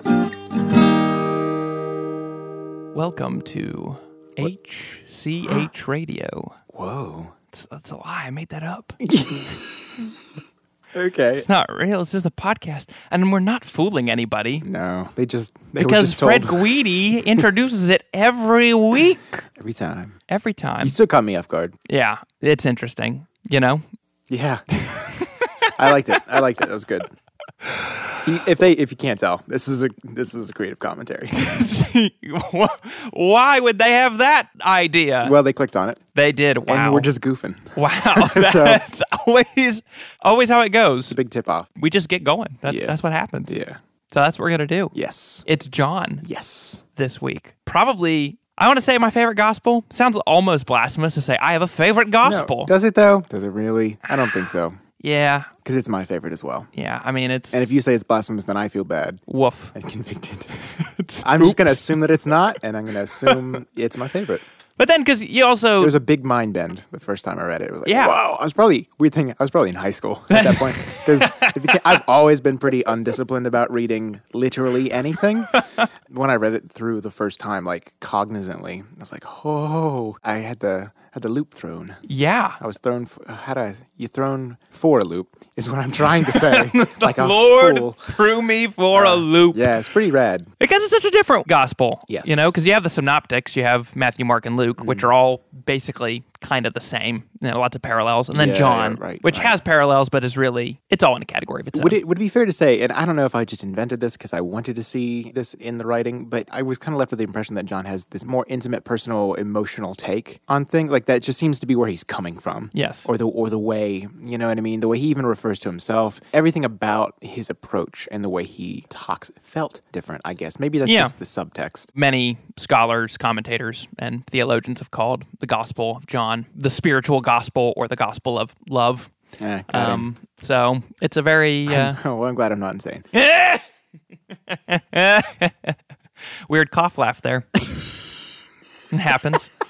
Welcome to HCH Radio. Whoa. It's, that's a lie. I made that up. Okay. It's not real. It's just a podcast, and we're not fooling anybody No, they just they were because just told Fred Guidi introduces it every week, every time. every time. You still caught me off guard. Yeah, it's interesting. You know, Yeah. I liked it. I liked it. That was good. You- If they if you can't tell, this is a this is a creative commentary. why would they have that idea? Well, they clicked on it. they did. Wow. And we're just goofing. wow. So- That's always always how it goes. Big tip off. We just get going. That's Yeah. that's what happens. Yeah. So that's what we're gonna do. Yes. It's John. Yes. this week. Probably, I want to say my favorite gospel. Sounds almost blasphemous to say I have a favorite No. gospel. Does it though? Does it really? I don't think so. yeah, Because it's my favorite as well. yeah. I mean, it's And if you say it's blasphemous, then I feel bad woof. and convicted. I'm just gonna assume that it's not, and I'm gonna assume it's my favorite. But then, because you It also was a big mind bend the first time I read it. It was like, Yeah. wow. I was probably weird thing. I was probably in high school at that point because I've always been pretty undisciplined about reading literally anything. when I read it through the first time, like cognizantly, I was like, oh, I had the had the loop thrown. yeah, I was thrown. For, how do I? You thrown for a loop is what I'm trying to say. like a Lord fool. Uh, threw me for a loop Yeah, it's pretty rad. because it's such a different gospel. Yes. Mm. you know, because you have the synoptics, you have Matthew, Mark, and Luke, which are all basically kind of the same. You know, lots of parallels, and then Yeah, John, right, which right. has parallels, but is really it's all in a category of its own. Would it would it be fair to say, and I don't know if I just invented this because I wanted to see this in the writing, but I was kind of left with the impression that John has this more intimate, personal, emotional take on things. Like that just seems to be where he's coming from. Yes. Or the or the way, you know what I mean? The way he even refers to himself, everything about his approach and the way he talks felt different, I guess. Maybe that's Yeah. just the subtext. many scholars, commentators, and theologians have called the Gospel of John the spiritual gospel or the gospel of love. Eh, got him. Um, so it's a very uh, Oh, well, I'm glad I'm not insane. weird cough laugh there. it happens,